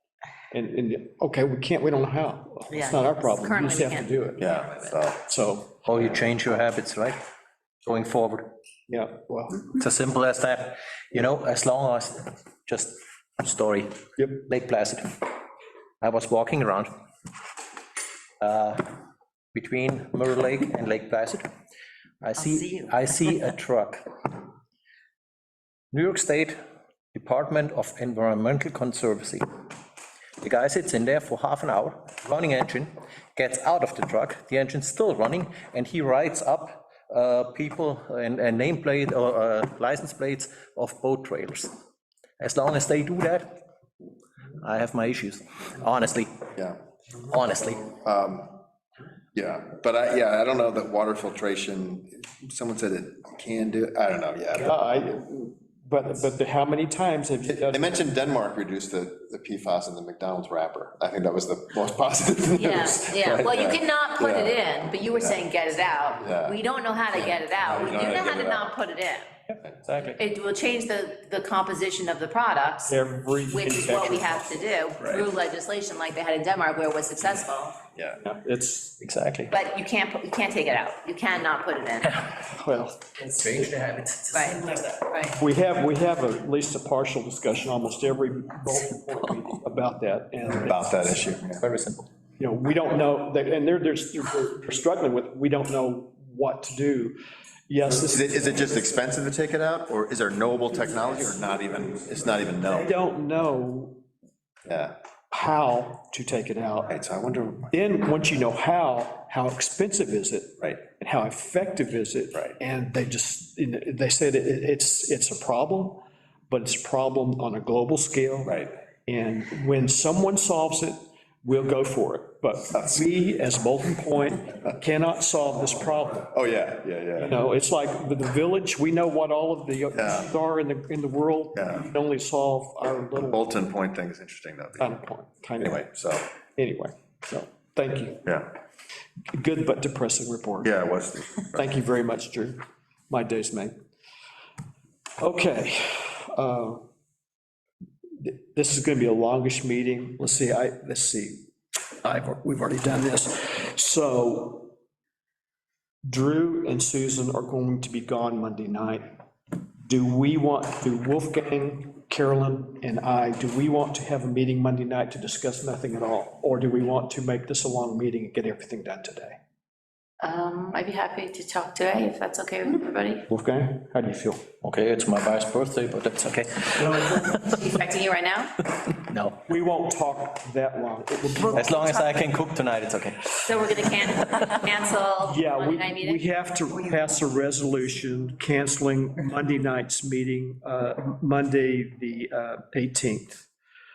And, and, okay, we can't, we don't know how. Yeah. It's not our problem. You Currently, just we have to can't. do it. Yeah, so, So, Or you change your habits, right? Going forward. yeah, well, It's as simple as that, you know, as long as, just story. Yep. Lake Placid. I was walking around uh, between Mirror Lake and Lake Placid. I see see, you. I see a truck. New York State Department of Environmental Conservancy. The guy sits in there for half an hour, running engine, gets out of the truck, the engine's still running, and he writes up uh, people and and nameplate or uh, license plates of boat trailers. As long as they do that, I have my issues, honestly, yeah, honestly. yeah, but I, yeah, I don't know that water filtration, someone said it can do, I don't know, yeah. Uh, I, but, but the- how many times have you done? They mentioned Denmark reduced the, the PFAS in the McDonald's wrapper, I think that was the most positive news. Yeah, yeah, right? well, you Yeah. cannot put it Yeah. in, but you were saying get it out. Yeah. We don't know how to get it out. We We do don't know how get to it out. not put it in. Exactly. It will change the, the composition of the products, Every which is what we have to do Right. through legislation like they had in Denmark where it was successful. Yeah. Yeah, It's, Exactly. But you can't, put- you can't take it out. You cannot put it in. well, Change the habits. Right, right. we have, we have at least a partial discussion almost every bulletin board meeting about that. And, About that issue, yeah. Very simple. you know, we don't know, and they're, they're they're struggling with, we don't know what to do. Yes, this Is it, is it just expensive to take it out, or is there knowable technology, or not even, it's not even I known? don't know Yeah, how to take it out. right, so I wonder, Then, once you know how, how expensive is it? right, And how effective is it? Right. And they just, they said it, it's, it's a problem, but it's a problem on a global scale. right, And when someone solves it, we'll go for it. But we, as Bolton Point, cannot solve this problem. oh, yeah, yeah, yeah. You know, it's like with the village, we know what all of the issues are in the, in the world. Yeah. We can only solve our The little Bolton Point thing is interesting, though. kind of point, kind of, Anyway, so, anyway. So, thank you. yeah, Good but depressing report. yeah, it was, Thank you very much, Drew. My day's made. Okay. uh, th- This is going to be a longish meeting. Let's see, I, let's see. I've, we've already done this. So Drew and Susan are going to be gone Monday night. Do we want, do Wolfgang, Carolyn, and I, do we want to have a meeting Monday night to discuss nothing at all? Or do we want to make this a long meeting and get everything done today? Um, I'd be happy to talk today if that's okay with everybody. Wolfgang, how do you feel? Okay, it's my wife's birthday, but that's okay. Expecting you right now? No, We won't talk that long. It will be- as long as I can cook tonight, it's okay. So we're gonna can- cancel Yeah, Monday we, night we meeting? have to pass a resolution canceling Monday night's meeting, uh, Monday, the uh, 18th.